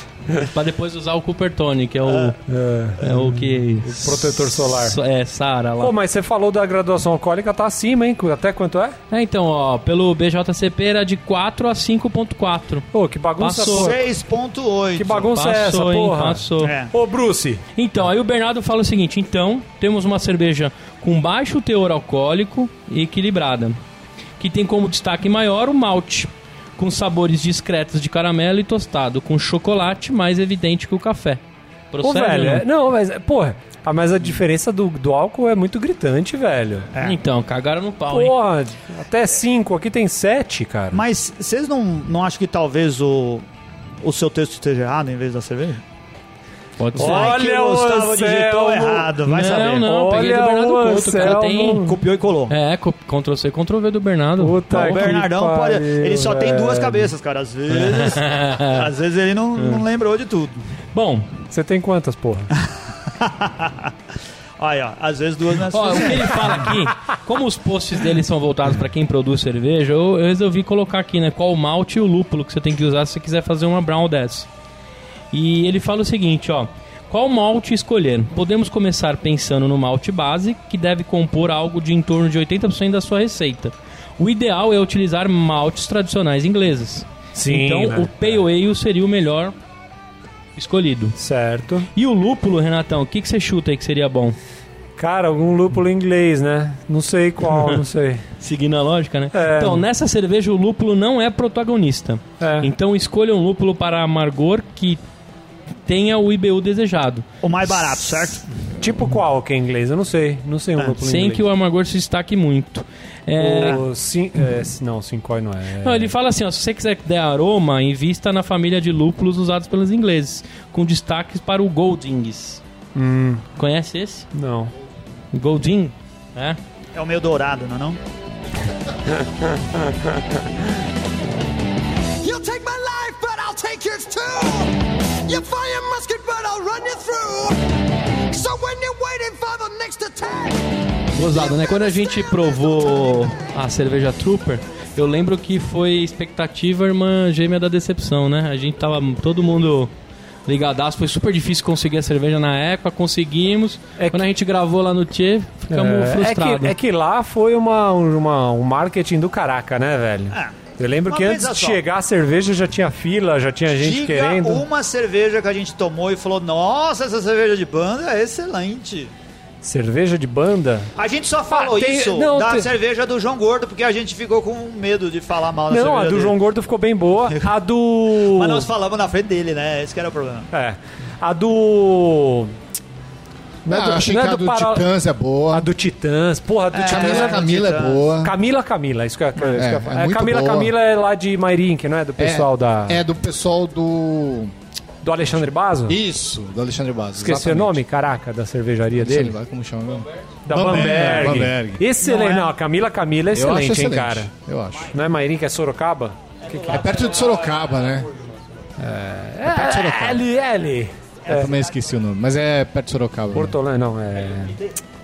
Pra depois usar o Cupertone, que é o, É. é o que... protetor solar. S- É, Sara lá. Pô, mas você falou da graduação alcoólica, tá acima, hein? Até quanto é? É, então, ó, pelo BJCP era de 4 a 5.4. Pô, que bagunça, Passou. porra. 6.8. Que bagunça é essa, Passou, hein, porra? passou. É. Ô, Bruce, Então, aí o Bernardo fala o seguinte: então, temos uma cerveja com baixo teor alcoólico e equilibrada, que tem como destaque maior o malte, com sabores discretos de caramelo e tostado, com chocolate mais evidente que o café. Ô, Procede velho, ou é- não, mas, porra, ah, mas a diferença do, do álcool é muito gritante, velho. não? Então, cagaram no pau, hein? Porra, até 5, aqui tem 7, cara. Mas vocês não, não acham que talvez o, o seu texto esteja errado em vez da cerveja? Pode ser. Olha Vai que o o Gustavo digitou Anselmo. errado, vai não, saber. não, peguei do Olha Bernardo o Couto, cara. Tem. Anselmo. Copiou e colou. É, co- Ctrl C, Ctrl V do Bernardo. Puta O que Bernardão pariu, pode. Ele só tem duas velho. cabeças, cara. Às vezes. às vezes ele não, não lembrou de tudo. Bom, Você tem quantas, porra? Olha, ó, às vezes duas não é Ó, o que suficiente. ele fala aqui, como os posts dele são voltados pra quem produz cerveja, eu, eu resolvi colocar aqui, né, qual o malte e o lúpulo que você tem que usar se você quiser fazer uma brown dessa. E ele fala o seguinte, ó, qual malte escolher? Podemos começar pensando no malte base, que deve compor algo de em torno de 80% da sua receita. O ideal é utilizar maltes tradicionais ingleses. Sim, então, né? o pale ale seria o melhor escolhido. Certo. E o lúpulo, Renatão, o que, que você chuta aí que seria bom? Cara, algum lúpulo inglês, né? Não sei qual, não sei. Seguindo a lógica, né? É. Então, nessa cerveja o lúpulo não é protagonista. É. Então escolha um lúpulo para amargor que tenha o IBU desejado, O mais barato, certo? Tipo qual que é inglês? Eu não sei. Não sei um lúpulo Ah, sem inglês. que o amargor se destaque muito. É, O cin- é, c- não, Sincói não é. não, ele fala assim, ó, se você quiser dar aroma, invista na família de lúpulos usados pelos ingleses, com destaques para o Goldings. Hum, Conhece esse? não. Golding? É. É o meio dourado, não é não? You'll take my life, but I'll take yours too. You fire a musket, but I'll run you through. So when you're waiting for the next attack. Gozado, né? Quando a gente provou a cerveja Trooper, eu lembro que foi expectativa irmã gêmea da decepção, né? A gente tava todo mundo ligadaço, foi super difícil conseguir a cerveja na época, conseguimos. É Quando a gente gravou lá no Tchê, ficamos É, é, frustrados. né? que, é que lá foi uma, uma- um marketing do caraca, né, velho? É. Eu lembro Mas que antes pensa de só. chegar a cerveja já tinha fila, já tinha gente Diga um- querendo. uma cerveja que a gente tomou e falou: Nossa, essa cerveja de banda é excelente. Cerveja de banda? A gente só falou Ah, tem- isso não, da tem- cerveja do João Gordo, porque a gente ficou com medo de falar mal da não, cerveja a do dele. João Gordo ficou bem boa. A do. Mas nós falamos na frente dele, né? Esse que era o problema. É. A do. Não, é do- eu achei não é Ah, que a do do Pará- Titãs é boa. A do Titãs. Porra, a do Titãs. Camila é, Camila é Titãs. boa. Camila Camila, isso que, é, isso que eu ia é falar. É, muito Camila boa. Camila é lá de Mairink, não é? Do pessoal é, da. É do pessoal do. Do Alexandre Basso? Isso, do Alexandre Basso. Esqueci o exatamente. nome, caraca, da cervejaria Alexandre dele. Basso, como chama mesmo? Da Bamberg. Bamberg. Bamberg. Excelente. Não é? Não, a Camila Camila é Eu excelente, acho excelente. hein, cara. Eu acho. Não é Mairink, é Sorocaba? É perto de Sorocaba, né? É, perto de Sorocaba. LL. Eu também esqueci o nome, mas é perto de Sorocaba. né? Portolã, não, é.